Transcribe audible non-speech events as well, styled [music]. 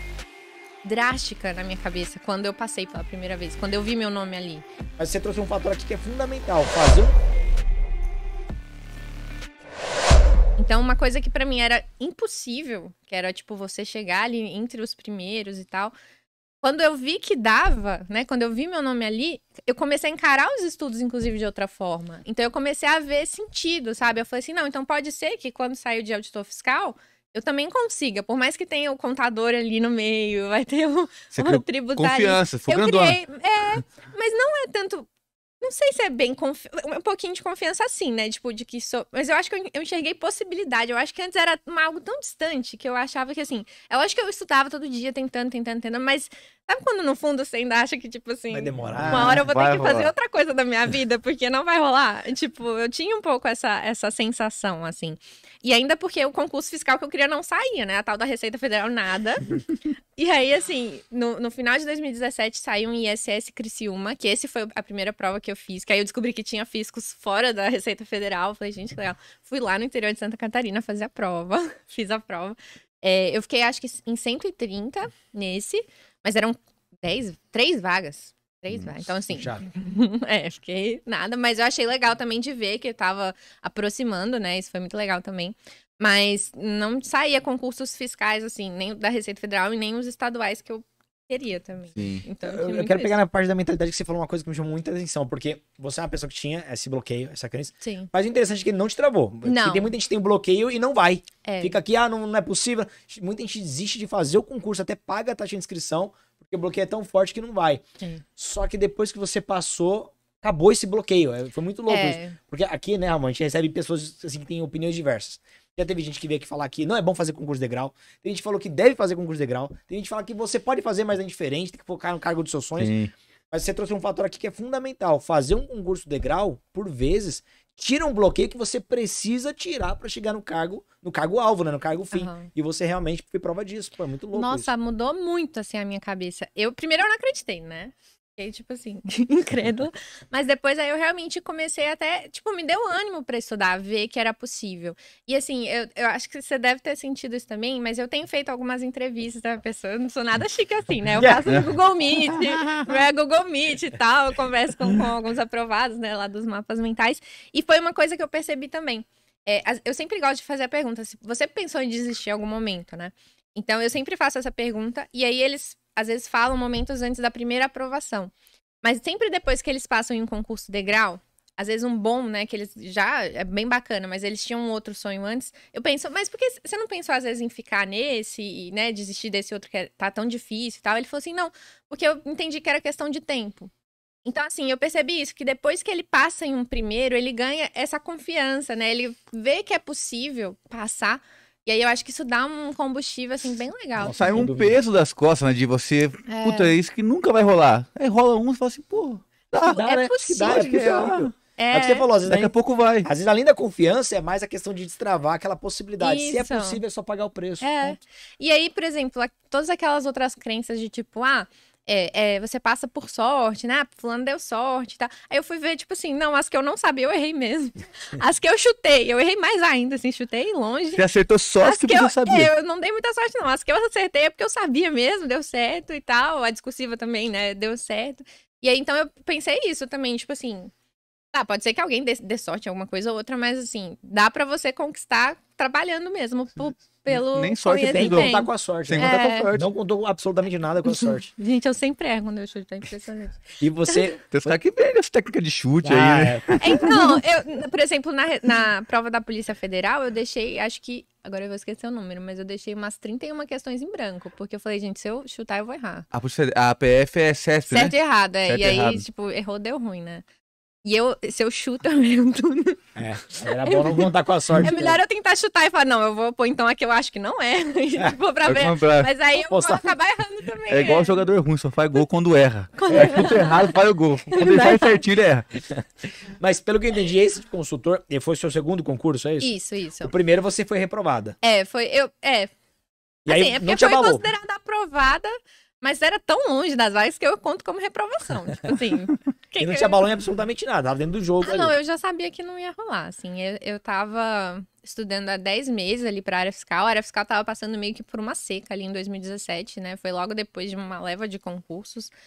drástica na minha cabeça quando eu passei pela primeira vez, quando eu vi meu nome ali. Mas você trouxe um fator aqui que é fundamental, fazer um Então, uma coisa que pra mim era impossível, que era tipo você chegar ali entre os primeiros e tal. Quando eu vi que dava, né? Quando eu vi meu nome ali, eu comecei a encarar os estudos, inclusive, de outra forma. Então, eu comecei a ver sentido, sabe? Eu falei assim, não, então pode ser que quando sair de auditor fiscal, eu também consiga. Por mais que tenha o contador ali no meio, [laughs] vai ter o, Você o tributário. confiança, foi Eu grandona. criei, é, mas não é tanto. Não sei se é bem confi... um pouquinho de confiança assim, né? Tipo, de que sou. Mas eu acho que eu enxerguei possibilidade. Eu acho que antes era uma- algo tão distante que eu achava que assim. Eu acho que eu estudava todo dia, tentando, tentando, tentando, mas sabe quando no fundo você ainda acha que, tipo assim. vai demorar. Uma hora eu vou ter que fazer rolar. outra coisa da minha [laughs] vida, porque não vai rolar. Tipo, eu tinha um pouco essa, essa sensação, assim. E ainda porque o concurso fiscal que eu queria não saía, né? A tal da Receita Federal, nada. [laughs] e aí, assim, no, no final de 2017 saiu um ISS Criciúma, que esse foi a primeira prova que eu fiz, que aí eu descobri que tinha fiscos fora da Receita Federal. Falei, gente, que legal. Fui lá no interior de Santa Catarina fazer a prova. [laughs] Fiz a prova. É, eu fiquei, acho que, em 130 nesse, mas eram 10, três vagas. Três vagas. Então, assim, Já. [laughs] é, fiquei nada, mas eu achei legal também de ver que tava aproximando, né? Isso foi muito legal também. Mas não saía concursos fiscais, assim, nem da Receita Federal e nem os estaduais que eu queria também. Sim. Então, Eu, eu quero isso. pegar na parte da mentalidade que você falou uma coisa que me chamou muita atenção, porque você é uma pessoa que tinha esse bloqueio, essa crença, Sim. mas o interessante é que ele não te travou. Porque Não. tem muita gente que tem um bloqueio e não vai. É. Fica aqui, ah, não, não é possível. Muita gente desiste de fazer o concurso, até paga a taxa de inscrição, porque o bloqueio é tão forte que não vai. Sim. Só que depois que você passou, acabou esse bloqueio. É, Foi muito louco isso. É, Porque aqui, né, Ramon, a gente recebe pessoas assim, que têm opiniões diversas. Já teve gente que veio aqui falar que não é bom fazer concurso de grau. Tem gente que falou que deve fazer concurso de grau. Tem gente que fala que você pode fazer, mas é diferente, tem que focar no cargo dos seus sonhos. Sim. Mas você trouxe um fator aqui que é fundamental. Fazer um concurso de grau, por vezes, tira um bloqueio que você precisa tirar pra chegar no cargo, no cargo alvo, né, no cargo fim. aham. E você realmente foi prova disso. Pô, é muito louco Nossa, mudou muito, assim, a minha cabeça. Eu, primeiro, eu não acreditei, né? Fiquei, tipo assim, [laughs] incrédula. Mas depois aí eu realmente comecei até, tipo, me deu ânimo pra estudar, ver que era possível. E assim, eu, eu acho que você deve ter sentido isso também, mas eu tenho feito algumas entrevistas da pessoa, eu não sou nada chique assim, né? Eu faço no Google Meet, é Google Meet e tal, eu converso com, com alguns aprovados, né, lá dos mapas mentais. E foi uma coisa que eu percebi também. É, eu sempre gosto de fazer a pergunta, se você pensou em desistir em algum momento, né? Então eu sempre faço essa pergunta e aí eles às vezes falam momentos antes da primeira aprovação. Mas sempre depois que eles passam em um concurso degrau, às vezes um bom, né, que eles já é bem bacana, mas eles tinham um outro sonho antes. Eu penso, mas por que você não pensou às vezes em ficar nesse e, né, desistir desse outro que é- tá tão difícil e tal? Ele falou assim: "Não, porque eu entendi que era questão de tempo". Então, assim, eu percebi isso, que depois que ele passa em um primeiro, ele ganha essa confiança, né? Ele vê que é possível passar. E aí eu acho que isso dá um combustível, assim, bem legal. Sai um dúvida. peso das costas, né? De você, puta, é isso que nunca vai rolar. Aí rola um e fala assim, pô, dá, Dá, é né? Que dá, que possível. dá. É, É o que você falou, às vezes, daqui a pouco vai. às vezes além da confiança, é mais a questão de destravar aquela possibilidade. Se é Isso. possível, é só pagar o preço. É. Ponto. E aí, por exemplo, todas aquelas outras crenças de tipo, ah, é, é, você passa por sorte, né? Ah, Fulano deu sorte e tal. Aí eu fui ver, tipo assim, não, as que eu não sabia, eu errei mesmo. [laughs] As que eu chutei, eu errei mais ainda, assim, chutei longe. Você acertou só as que, eu, você sabia. eu não dei muita sorte, não. As que eu acertei é porque eu sabia mesmo, deu certo e tal. A discursiva também, né? Deu certo. E aí, então, eu pensei isso também, tipo assim. Tá, pode ser que alguém dê, dê sorte em alguma coisa ou outra, mas assim, dá pra você conquistar trabalhando mesmo po- pelo Nem sorte eu Sem Sem conhecimento. contar com a sorte. Sem contar É. com a sorte. Não contou absolutamente nada com a sorte. [laughs] Gente, eu sempre erro quando eu chuto, é impressionante. [laughs] E você. Tem os caras que pegam essa técnica de chute Ah, aí, né? é. Então, eu, por exemplo, na, na prova da Polícia Federal, eu deixei, acho que. Agora eu vou esquecer o número, mas eu deixei umas 31 questões em branco. Porque eu falei, gente, se eu chutar, eu vou errar. A, a PF é CESP, Certo né? e errado, é. Certo e e aí, errado. tipo, errou, deu ruim, né? E eu, se eu chuto, [laughs] eu tudo. É, era bom não contar com a sorte. É melhor eu tentar chutar e falar, não, eu vou pôr então aqui, eu acho que não é. [laughs] E, tipo, pra ver. comprar. Mas aí eu vou Apostar. acabar errando também. É igual né? jogador ruim, só faz gol quando erra. [laughs] Quando É chuta errado, faz o gol. Quando ele faz certinho, ele erra. Mas pelo que eu entendi, esse consultor, ele foi o seu segundo concurso, é isso? Isso, isso. O primeiro você foi reprovada. É, foi. Eu, é, E aí assim, é não porque te foi abalou. considerada aprovada, mas era tão longe das vagas que eu conto como reprovação. tipo assim. E não que- te abalou em absolutamente nada, tava dentro do jogo Ah, ali. não, eu já sabia que não ia rolar, assim. Eu, eu tava. estudando há 10 meses ali para a área fiscal. A área fiscal tava passando meio que por uma seca ali em 2017, né? Foi logo depois de uma leva de concursos.